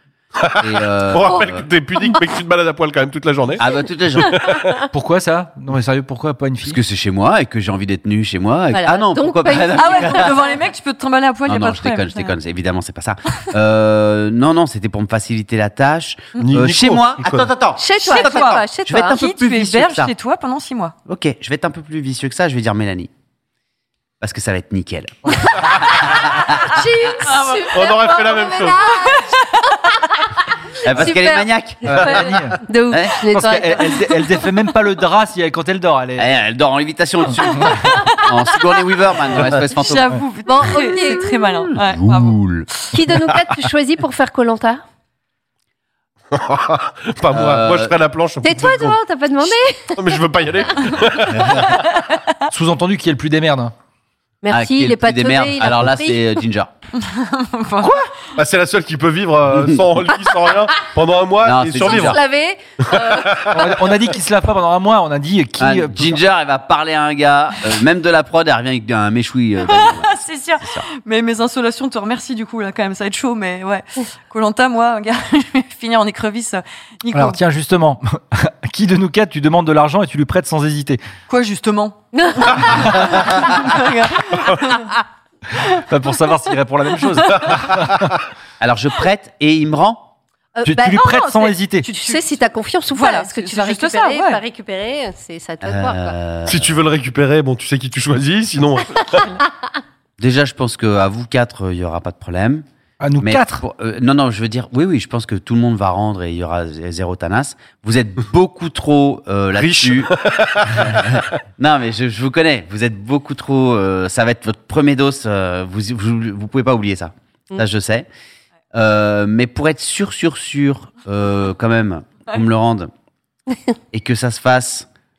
Et, euh, On rappelle euh, que t'es pudique, mais que tu te balades à poil quand même toute la journée. Ah bah toutes les gens. Pourquoi ça Non, mais sérieux, pourquoi pas une Parce fille que c'est chez moi et que j'ai envie d'être nu chez moi. et- Voilà. Ah non, Donc, pourquoi pas pas une- Ah ouais, donc devant les mecs, tu peux te trimballer à poil, Non, y a Ah non, pas de je problème. déconne, je déconne. c'est- Évidemment, c'est pas ça. Euh, non, non, c'était pour me faciliter la tâche. Ni- Euh, Nico, chez moi. Nico. Attends, attends, attends. Chez toi, Chez chez toi. toi, chez Je vais toi. être un peu Qui plus Bah, tu vicieux que héberges ça. chez toi pendant 6 mois Ok, je vais être un peu plus vicieux que ça. Je vais dire Mélanie. Parce que ça va être nickel. J'ai eu une super On aurait fait la bonne même chose. ménage. Euh, Parce Super. qu'elle est maniaque. Euh, Mélanie, De ouf. Ouais. Je l'ai je pense pas- qu'elle- elle, dé- elle défait même pas le drap si- quand elle dort. Elle est... Elle, Eh, elle dort en lévitation au-dessus. en Sigourney Weaver, man, dans l'espèce fantôme. J'avoue, Bon, c'est- ok. c'est très malin. Ouais, bravo. Cool. Qui de nous quatre tu choisis pour faire Colanta Pas moi. Euh, Moi, je serai à la planche. Tais-toi, toi, on t'a pas demandé. Non, mais je veux pas y aller. Sous-entendu qui est le plus des merdes. hein. Ah, qui Merci, il est le pas petit des merdes. teubé, il a Alors là, compris. c'est euh, Ginger. Bah, c'est la seule qui peut vivre euh, sans lit, sans rien, pendant un mois Non, et c'est Sans survivre. se laver. On a, on a dit qu'il se lave pas pendant un mois. On a dit qui. Ah, euh, Ginger, elle va parler à un gars, euh, même de la prod, elle revient avec un méchoui. euh, Ah, c'est sûr. Mais mes insolations te remercient du coup, là, quand même, ça va être chaud, mais ouais. Colanta, moi, gars, je vais finir en écrevisse. euh, Nico, Alors tiens justement, qui de nous quatre tu demandes de l'argent et tu lui prêtes sans hésiter quoi, justement Enfin, Pour savoir s'il répond la même chose. Alors je prête et il me rend. Euh, tu, bah, tu lui non, prêtes non, sans c'est- hésiter. tu sais si t'as confiance ou pas. Voilà, Est-ce que c'est- tu vas c'est juste ça, récupérer, ouais. pas récupérer, c'est ça toi de voir. quoi. Euh, Si tu veux le récupérer, bon, tu sais qui tu choisis. Sinon, euh, Déjà, je pense que à vous quatre, euh, il y aura pas de problème. À nous Mais quatre. pour- euh, Non, non, je veux dire, oui, oui, je pense que tout le monde va rendre et il y aura z- zéro tanas. Vous êtes beaucoup trop euh, là-dessus. non, mais je, je vous connais. Vous êtes beaucoup trop. euh, ça va être votre premier dos. euh, vous, vous, vous pouvez pas oublier ça. Mm. Ça, je sais. Euh, mais pour être sûr, sûr, sûr, euh, quand même, qu'on me le rende et que ça se fasse